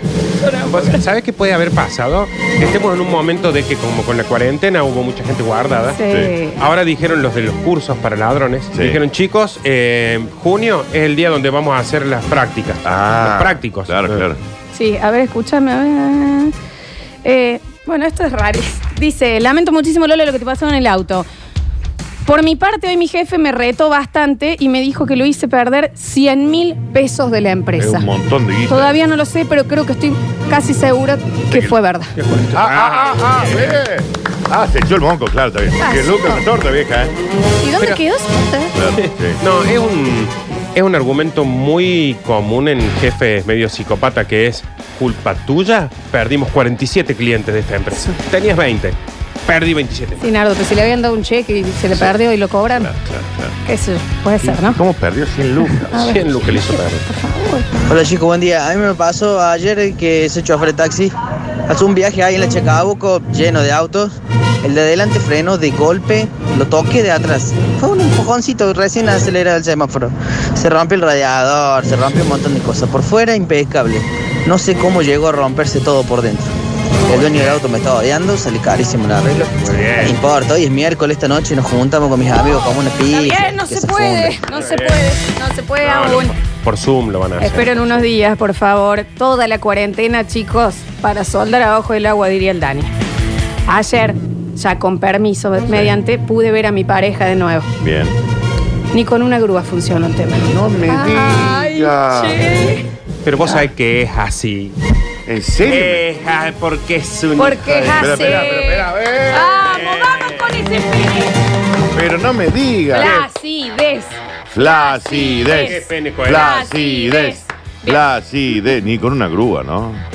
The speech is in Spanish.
Vos, ¿Sabes qué puede haber pasado? Que estemos en un momento de que como con la cuarentena hubo mucha gente guardada. Sí. Ahora dijeron los de los cursos para ladrones. Sí. Dijeron, chicos, eh, junio es el día donde vamos a hacer las prácticas. Ah. los prácticos. Claro, Eh. claro. Sí, a ver, escúchame. a ver, a ver. Eh, bueno, esto es raro. Dice, lamento muchísimo, Lola, lo que te pasó en el auto. Por mi parte, hoy mi jefe me retó bastante y me dijo que lo hice perder 100 mil pesos de la Es empresa. un montón de guita. Todavía no lo sé, pero creo que estoy casi segura que fue verdad. Qué fuerte. Ah, ah, ah, ah, bien. Ah, se echó el monco, claro, está bien. Ah, Que sí. Lucas la torta, vieja, ¿eh? ¿Y dónde Pero- quedó eh? esa nota? Claro, sí. No, es un, es un argumento muy común en jefes medio psicopata que es culpa tuya, perdimos 47 clientes de esta empresa. Tenías 20, perdí 27. Sí, Nardo, pero si le habían dado un cheque y se le perdió y lo cobran, Claro, claro, claro. eso puede ser, ¿no? ¿Cómo perdió 100 lucas? 100 lucas le hizo perder. Hola chicos, buen día. A mí me pasó ayer que ese chofer de taxi hace un viaje ahí en la Chacabuco lleno de autos. El de adelante frenó de golpe, lo toqué de atrás. Fue un empujoncito, recién acelera el semáforo. Se rompe el radiador, se rompe un montón de cosas. Por fuera impecable. No sé cómo llegó a romperse todo por dentro. El dueño del auto me estaba odiando, salí carísimo el arreglo. No importa, hoy es miércoles, esta noche nos juntamos con mis amigos, como una pizza. Está bien, no que se funde. puede, no se puede, no se puede No, aún. no, por Zoom lo van a hacer. Espero en unos días, por favor, toda la cuarentena, chicos, para soldar abajo del agua, diría el Dani. Ayer, ya con permiso, mediante, pude ver a mi pareja de nuevo. Bien. Ni con una grúa funciona el tema. No me Ay, digas. che. Pero vos sabés que es así. ¿En serio? Es ah, porque es un. Porque es Espera, así. espera, espera, espera, a ver. Vamos, vamos con ese fin. Pero no me digas. Placidez. Flacidez. Qué pene, coel. Flacidez. Flacidez. Ni con una grúa, ¿no?